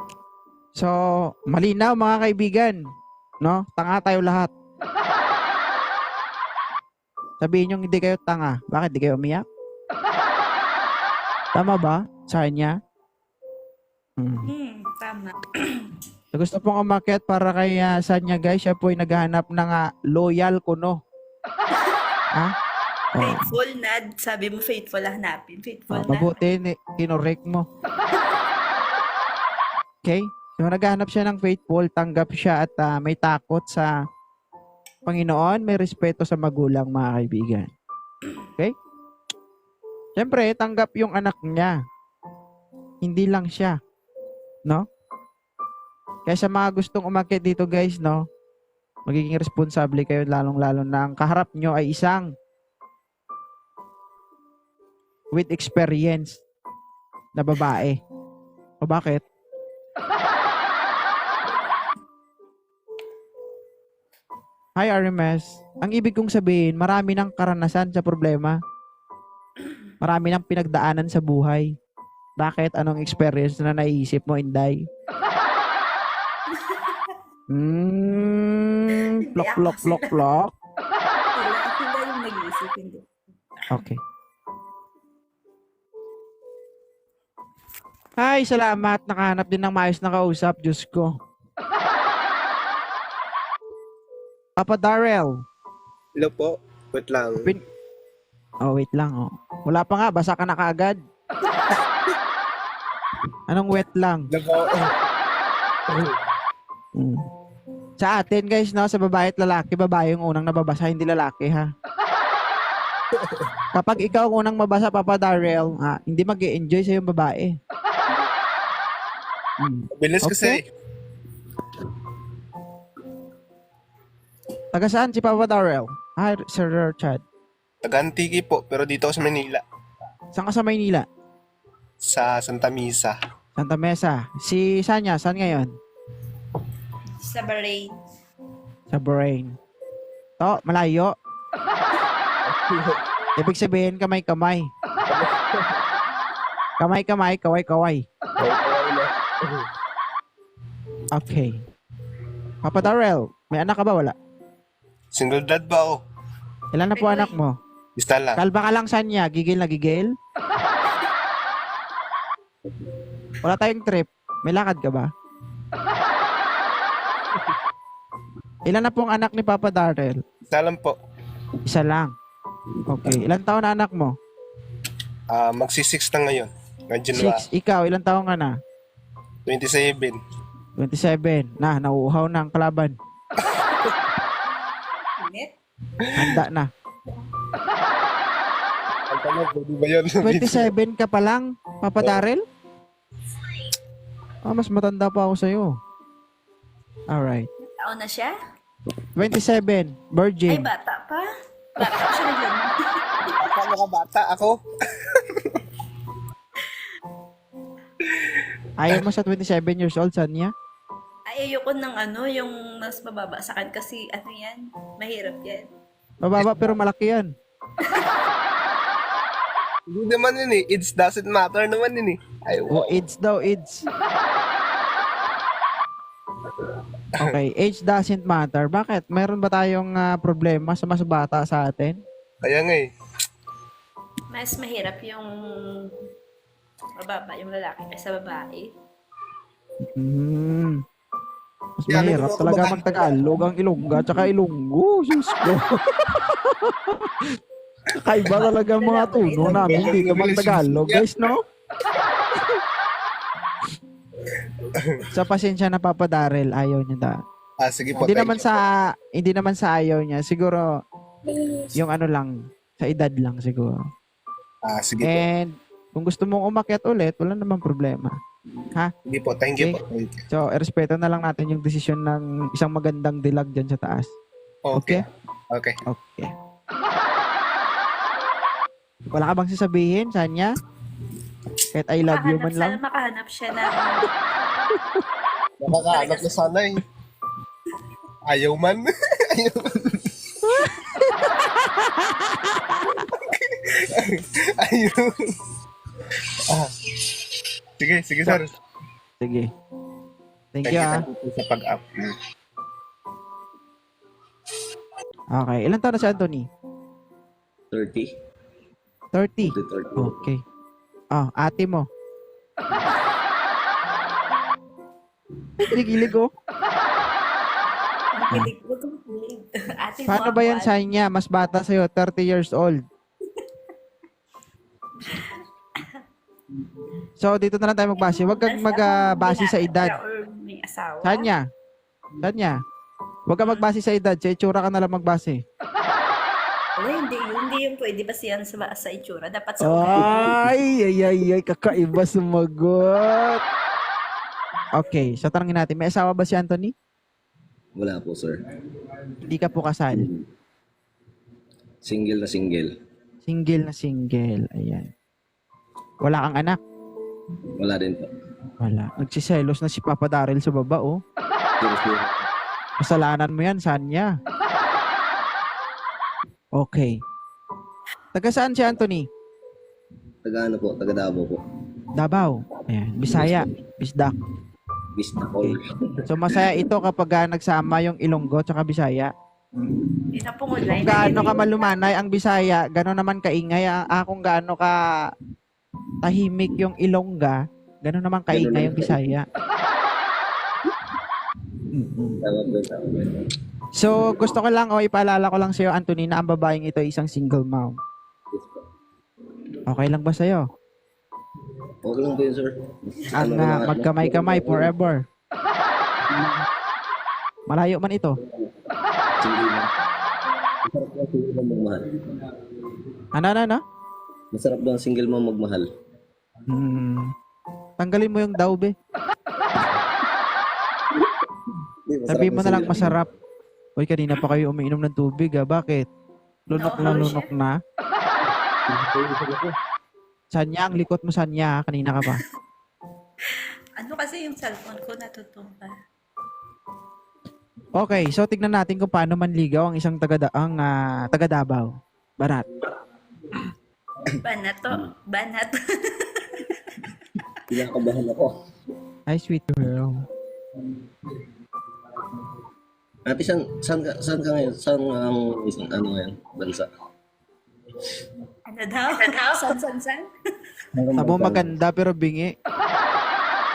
So, malinaw mga kaibigan. No? Tanga tayo lahat. Sabihin nyo hindi kayo tanga. Bakit di kayo umiyak? Tama ba? Sa kanya? Hmm. Hmm, tama. So, gusto pong umakyat para kay uh, Sanya guys. Siya po ay naghahanap ng ah, loyal kuno. ha? Oh. Faithful, Nad. Sabi mo faithful ah, hanapin. Faithful Oh, na. mabuti, kinorek mo. Okay? So, naghahanap siya ng faithful, tanggap siya at ah, may takot sa Panginoon, may respeto sa magulang, mga kaibigan. Okay? Siyempre, tanggap yung anak niya. Hindi lang siya. No? Kaya sa mga gustong umakyat dito, guys, no? Magiging responsable kayo lalong-lalo na ang kaharap nyo ay isang with experience na babae. O bakit? Hi, RMS. Ang ibig kong sabihin, marami ng karanasan sa problema. Marami ng pinagdaanan sa buhay. Bakit? Anong experience na naisip mo, Inday? Hmm, plok, plok, plok, plok. Sila, sila yung nag-iisip, hindi. Okay. Hi, salamat. Nakahanap din ng maayos na kausap. Diyos ko. Papa Darrell. Hello po. Wait lang. Pin- Oh, wait lang. Oh. Wala pa nga. Basa ka na kaagad. Anong wet lang? Mm. Sa atin, guys, no, sa babae at lalaki, babae yung unang nababasa, hindi lalaki, ha? Kapag ikaw ang unang mabasa, Papa Darrell, ha, hindi mag enjoy sa yung babae. Mm. Bilis Okay. kasi. Taga saan si Papa Darrell? Hi, Sir Chad. Taga-Antiki po, pero dito ako sa Manila. Saan ka sa Maynila? Sa Santa Misa. Santa Mesa. Si Sanya, saan ngayon? Sa Bahrain. Sa Bahrain. To, malayo. Ibig sabihin, kamay-kamay. Kamay-kamay, kaway-kaway. Okay. Papa Darrell, may anak ka ba? Wala. Single dad ba ako? Ilan na po anak mo? Isa lang. Kalba ka lang Sanya, gigil na gigil? Wala tayong trip. May lakad ka ba? Ilan na pong anak ni Papa Darrell? Isa lang po. Isa lang. Okay. Ilan taon na anak mo? Ah, magsi-six na ngayon. Ngayon January. Six. Ikaw, ilan taon ka na? 27. 27. Na, nauuhaw na ang kalaban. Init? Handa na. Ang tanong, pwede ba yun? 27 ka pa lang, Papa Darrell? Ah, mas matanda pa ako sa'yo. Alright. Taon na siya? 27. Ay, Virgin. bata pa. Bata pa siya. Paano ka bata? Ako? Ayaw mo sa 27 years old, Sanya? Ay, ayoko ng ano, yung mas mababa sa akin kasi ano yan, mahirap yan. Mababa pero malaki yan. Hindi naman yun eh. It doesn't matter naman yun eh. Ay, wow. AIDS daw, AIDS. Okay, age doesn't matter. Bakit? Meron ba tayong ah, problema sa mas bata sa atin? Kaya nga eh. Mas mahirap yung mababa yung lalaki kaysa babae. Hmm. Mas Yan, mahirap talaga kumakain magtagalog ang Ilongga tsaka Ilonggo. Diyos ko. Kakaiba talaga ang mga tuno namin dito magtagalog, guys, no? sa pasensya na Papa Darrell, ayaw niya da. Ah, sige po. Hindi thank naman you. sa hindi naman sa ayaw niya, siguro yung ano lang, sa edad lang siguro. Ah, sige po. And kung gusto mong umakyat ulit, wala namang problema. Sige po. Thank you po. Thank you. So, respeto na lang natin yung desisyon ng isang magandang dilag dyan sa taas. Okay. Okay. Okay. Wala ka bang sasabihin sa kanya? Kahit I love you man lang. sana, makahanap siya na. Nakakaanap na sana eh. Ayaw man. Ayaw Ah. Sige, sige sir. Sige. Thank you ah. Sa pag-up. Okay. Ilan taon na si Anthony? 30. 30. to 30. Okay. Ah, ate mo. Kinikilig oh. Kilig ko kung kilig. Ate mo Paano ba yan sa niya? Mas bata sa'yo, 30 years old. So, dito na lang tayo magbase. Huwag kang magbase ako sa edad. may asawa. Saan niya? Saan niya? Huwag kang magbase sa edad. Sa itsura ka na lang magbase. Hindi, hindi yung pwede ba siyan sa, sa itsura. Dapat sa Oh. Ay, ay, ay, ay. Kakaiba sumagot. Okay, so tanongin natin. May asawa ba si Anthony? Wala po, sir. Hindi ka po kasal. Single na single. Single na single. Ayan. Wala kang anak? Wala din po. Wala. Nagsiselos na si Papa Daryl sa baba, oh. Kasalanan mo yan, saan niya? Okay. Taga saan si Anthony? Taga ano po? Taga Davao po. Davao. Ayan. Bisaya. Bisdak. Vista Call. So masaya ito kapag ah, nagsama yung Ilonggo tsaka Bisaya. Na pong online. Kung gaano ka malumanay ang Bisaya, gano'n naman kaingay. Ah, ah, kung gaano ka tahimik yung Ilongga, gano'n naman kaingay yung Bisaya. Mm-mm. Tama po, tama po. So, gusto ko lang o ipaalala ko lang sa'yo, Anthony, na ang babaeng ito ay isang single mom. Okay lang ba sa'yo? Okay lang po yun, sir. Ang Ano, ah, ano, magkamay-kamay forever. Malayo man ito. Single na. Masarap daw single mom magmahal. Ano, ano, ano? Masarap daw ang single mom magmahal. Hmm. Tanggalin mo yung daw, be. Hindi, masarap Sabihin mo ang na lang single masarap. Uy, kanina pa kayo umiinom ng tubig, ah. Bakit? Lunok na lunok na. Sanya, ang likot mo sanya, kanina ka pa. Ano kasi yung cellphone ko natutumba. Okay, so tignan natin kung paano manligaw ang isang taga ang ah, taga Davao. Barat. Banat to. Banat. Kinakabahan ako. Ay, sweet girl. Ate, saan, saan, ka, saan ka ngayon? Saan ang isang ano ngayon? Bansa? Ano daw? Ano daw? San, san, san? Tamo maganda pero bingi.